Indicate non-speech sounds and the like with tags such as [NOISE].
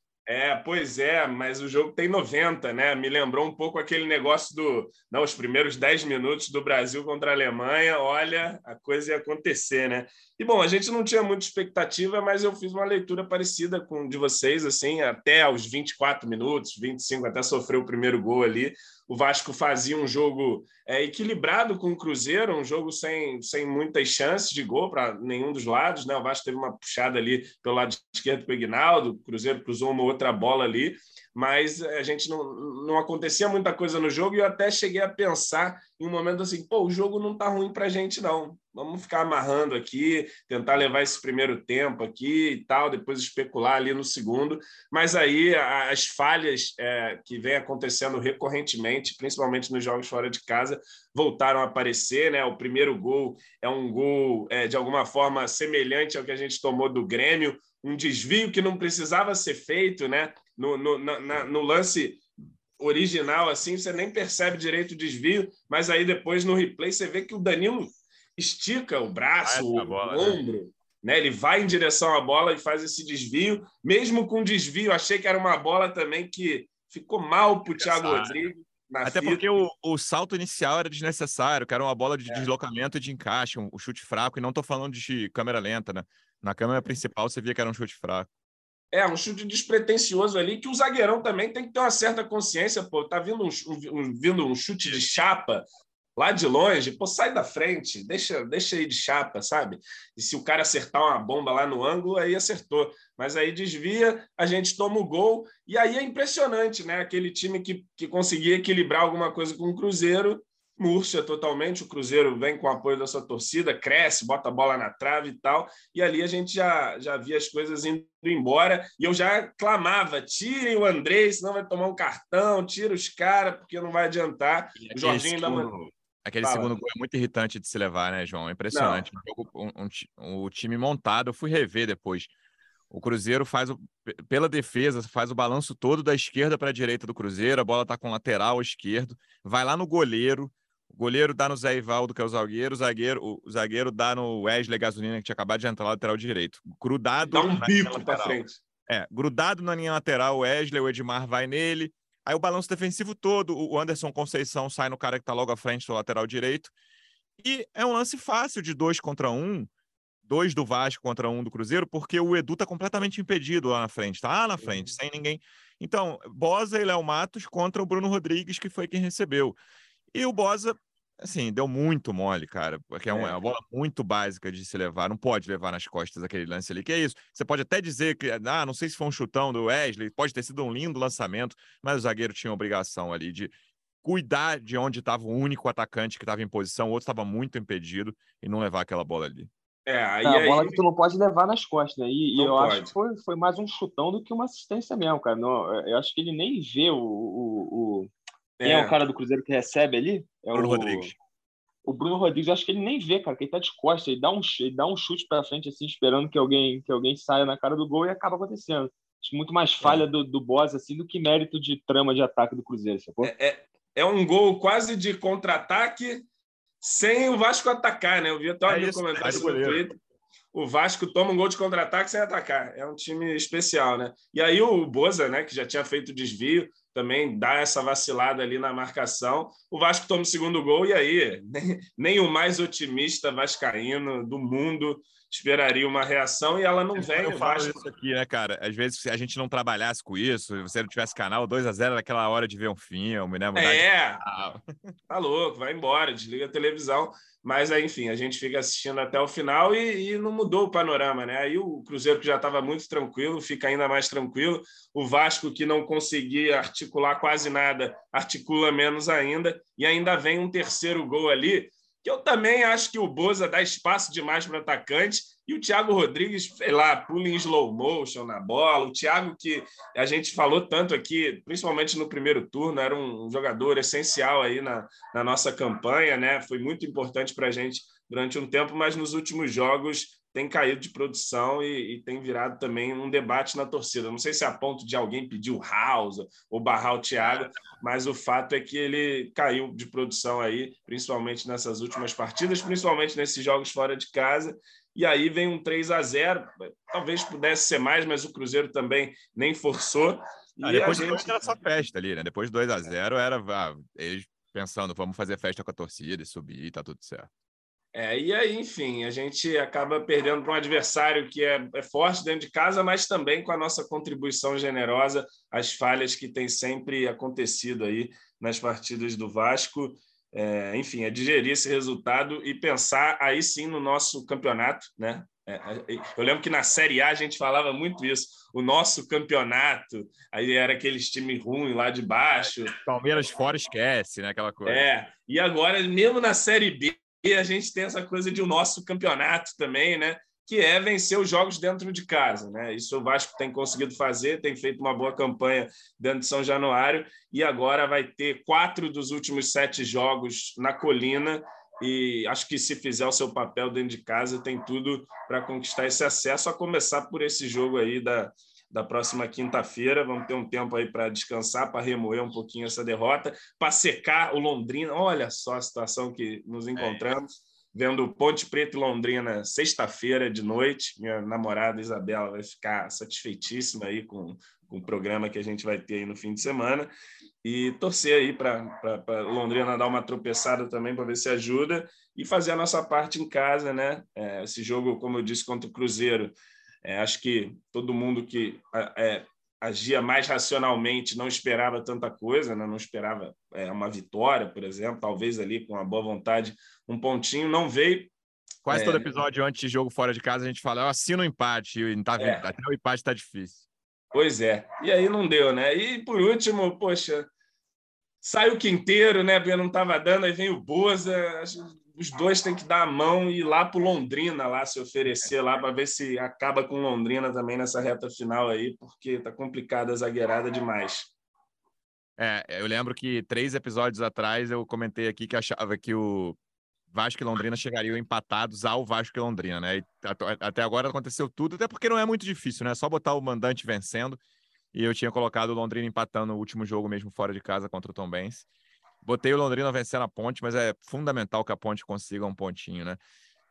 É, pois é, mas o jogo tem 90, né? Me lembrou um pouco aquele negócio do. Não, os primeiros 10 minutos do Brasil contra a Alemanha, olha, a coisa ia acontecer, né? E bom, a gente não tinha muita expectativa, mas eu fiz uma leitura parecida com de vocês, assim, até aos 24 minutos, 25, até sofreu o primeiro gol ali o Vasco fazia um jogo é, equilibrado com o Cruzeiro, um jogo sem, sem muitas chances de gol para nenhum dos lados. Né? O Vasco teve uma puxada ali pelo lado esquerdo para o Ignaldo, o Cruzeiro cruzou uma outra outra bola ali, mas a gente não, não acontecia muita coisa no jogo e eu até cheguei a pensar em um momento assim, pô, o jogo não tá ruim para a gente não, vamos ficar amarrando aqui, tentar levar esse primeiro tempo aqui e tal, depois especular ali no segundo, mas aí as falhas é, que vem acontecendo recorrentemente, principalmente nos jogos fora de casa, voltaram a aparecer, né? O primeiro gol é um gol é, de alguma forma semelhante ao que a gente tomou do Grêmio, um desvio que não precisava ser feito, né? No, no, na, no lance original, assim, você nem percebe direito o desvio, mas aí depois no replay você vê que o Danilo estica o braço, o, bola, o né? ombro, né? né? Ele vai em direção à bola e faz esse desvio. Mesmo com desvio, achei que era uma bola também que ficou mal para o Thiago Rodrigues. Até fita. porque o, o, salto inicial era desnecessário, que era uma bola de é. deslocamento e de encaixe, um, um, chute fraco, e não estou falando de câmera lenta, né? Na câmera principal você via que era um chute fraco. É, um chute despretensioso ali, que o zagueirão também tem que ter uma certa consciência, pô. Tá vindo um, um vindo um chute de chapa lá de longe, pô, sai da frente, deixa, deixa aí de chapa, sabe? E se o cara acertar uma bomba lá no ângulo, aí acertou. Mas aí desvia, a gente toma o gol, e aí é impressionante, né? Aquele time que, que conseguia equilibrar alguma coisa com o Cruzeiro murcha totalmente. O Cruzeiro vem com o apoio da sua torcida, cresce, bota a bola na trave e tal. E ali a gente já, já via as coisas indo embora. E eu já clamava: tirem o André, senão vai tomar um cartão, tira os caras, porque não vai adiantar. O Jorginho ainda mandou. Aquele Fala. segundo gol é muito irritante de se levar, né, João? É impressionante. Um, um, um, o time montado, eu fui rever depois. O Cruzeiro faz o, pela defesa, faz o balanço todo da esquerda para a direita do Cruzeiro, a bola está com lateral esquerdo, vai lá no goleiro, o goleiro dá no Zé Ivaldo, que é o zagueiro, o zagueiro, o zagueiro dá no Wesley Gasolina, que tinha acabado de entrar lateral direito. Grudado. Dá um bico para frente. É, grudado na linha lateral, o Wesley, o Edmar vai nele. Aí o balanço defensivo todo, o Anderson Conceição sai no cara que tá logo à frente do lateral direito. E é um lance fácil de dois contra um, dois do Vasco contra um do Cruzeiro, porque o Edu tá completamente impedido lá na frente, tá lá na frente, sem ninguém. Então, Bosa e Léo Matos contra o Bruno Rodrigues, que foi quem recebeu. E o Bosa, assim, deu muito mole, cara, porque é uma, é uma, bola muito básica de se levar, não pode levar nas costas aquele lance ali, que é isso. Você pode até dizer que, ah, não sei se foi um chutão do Wesley, pode ter sido um lindo lançamento, mas o zagueiro tinha a obrigação ali de cuidar de onde estava o único atacante que estava em posição, o outro estava muito impedido e não levar aquela bola ali. É, aí, é a bola aí... que tu não pode levar nas costas, né? E, e eu pode. acho que foi, foi mais um chutão do que uma assistência mesmo, cara. Não, eu acho que ele nem vê o, o, o quem é. é. o cara do Cruzeiro que recebe ali? É Bruno o, Rodrigues. O Bruno Rodrigues, eu acho que ele nem vê, cara, que ele tá de costas, ele dá um, ele dá um chute para frente, assim, esperando que alguém, que alguém saia na cara do gol e acaba acontecendo. Acho muito mais falha é. do, do Boss, assim, do que mérito de trama de ataque do Cruzeiro, sacou? É, é, é um gol quase de contra-ataque sem o Vasco atacar, né? Eu vi até um é comentário no Twitter o Vasco toma um gol de contra-ataque sem atacar. É um time especial, né? E aí o Boza, né, que já tinha feito desvio, também dá essa vacilada ali na marcação. O Vasco toma o segundo gol e aí nem, [LAUGHS] nem o mais otimista vascaíno do mundo esperaria uma reação e ela não vem. Eu falo Vasco... isso aqui, né, cara? Às vezes, se a gente não trabalhasse com isso, se você não tivesse canal 2 a 0 naquela hora de ver um filme, né? Mudar é, [LAUGHS] tá louco, vai embora, desliga a televisão. Mas, enfim, a gente fica assistindo até o final e, e não mudou o panorama, né? Aí o Cruzeiro, que já estava muito tranquilo, fica ainda mais tranquilo. O Vasco, que não conseguia articular quase nada, articula menos ainda. E ainda vem um terceiro gol ali, que eu também acho que o Boza dá espaço demais para o atacante e o Thiago Rodrigues, sei lá, pula em slow motion na bola. O Thiago, que a gente falou tanto aqui, principalmente no primeiro turno, era um jogador essencial aí na, na nossa campanha, né? Foi muito importante para a gente durante um tempo, mas nos últimos jogos tem caído de produção e, e, tem virado também um debate na torcida. Não sei se é a ponto de alguém pedir o House ou barrar o Thiago, mas o fato é que ele caiu de produção aí, principalmente nessas últimas partidas, principalmente nesses jogos fora de casa e aí vem um 3 a 0 talvez pudesse ser mais, mas o Cruzeiro também nem forçou. Ah, depois gente... era só festa ali, né? Depois 2 a 0 era ah, eles pensando, vamos fazer festa com a torcida e subir, tá tudo certo. É, e aí, enfim, a gente acaba perdendo para um adversário que é, é, forte dentro de casa, mas também com a nossa contribuição generosa, as falhas que tem sempre acontecido aí nas partidas do Vasco é, enfim, é digerir esse resultado e pensar aí sim no nosso campeonato, né? É, é, eu lembro que na Série A a gente falava muito isso. O nosso campeonato, aí era aqueles time ruim lá de baixo. Palmeiras fora esquece, né? Aquela coisa. É, e agora, mesmo na Série B, a gente tem essa coisa de o nosso campeonato também, né? Que é vencer os jogos dentro de casa, né? Isso o Vasco tem conseguido fazer, tem feito uma boa campanha dentro de São Januário e agora vai ter quatro dos últimos sete jogos na Colina e acho que se fizer o seu papel dentro de casa, tem tudo para conquistar esse acesso, a começar por esse jogo aí da, da próxima quinta-feira. Vamos ter um tempo aí para descansar, para remoer um pouquinho essa derrota, para secar o Londrina. Olha só a situação que nos encontramos. É. Vendo Ponte Preta e Londrina sexta-feira de noite. Minha namorada Isabela vai ficar satisfeitíssima aí com, com o programa que a gente vai ter aí no fim de semana e torcer aí para Londrina dar uma tropeçada também para ver se ajuda e fazer a nossa parte em casa, né? É, esse jogo, como eu disse, contra o Cruzeiro, é, acho que todo mundo que é, agia mais racionalmente não esperava tanta coisa, né? não esperava é, uma vitória, por exemplo, talvez ali com a boa vontade um pontinho, não veio. Quase todo é. episódio antes de jogo fora de casa a gente fala, eu assino o um empate, e tá, é. até o empate está difícil. Pois é. E aí não deu, né? E por último, poxa, sai o Quinteiro, né? Porque não estava dando, aí vem o Boza. Os dois têm que dar a mão e ir lá para Londrina, lá se oferecer lá para ver se acaba com Londrina também nessa reta final aí, porque tá complicada a zagueirada demais. É, eu lembro que três episódios atrás eu comentei aqui que achava que o Vasco e Londrina chegariam empatados ao Vasco e Londrina, né? E até agora aconteceu tudo, até porque não é muito difícil, né? É só botar o mandante vencendo. E eu tinha colocado o Londrina empatando no último jogo mesmo fora de casa contra o Tom Benz. Botei o Londrina vencendo a ponte, mas é fundamental que a ponte consiga um pontinho, né?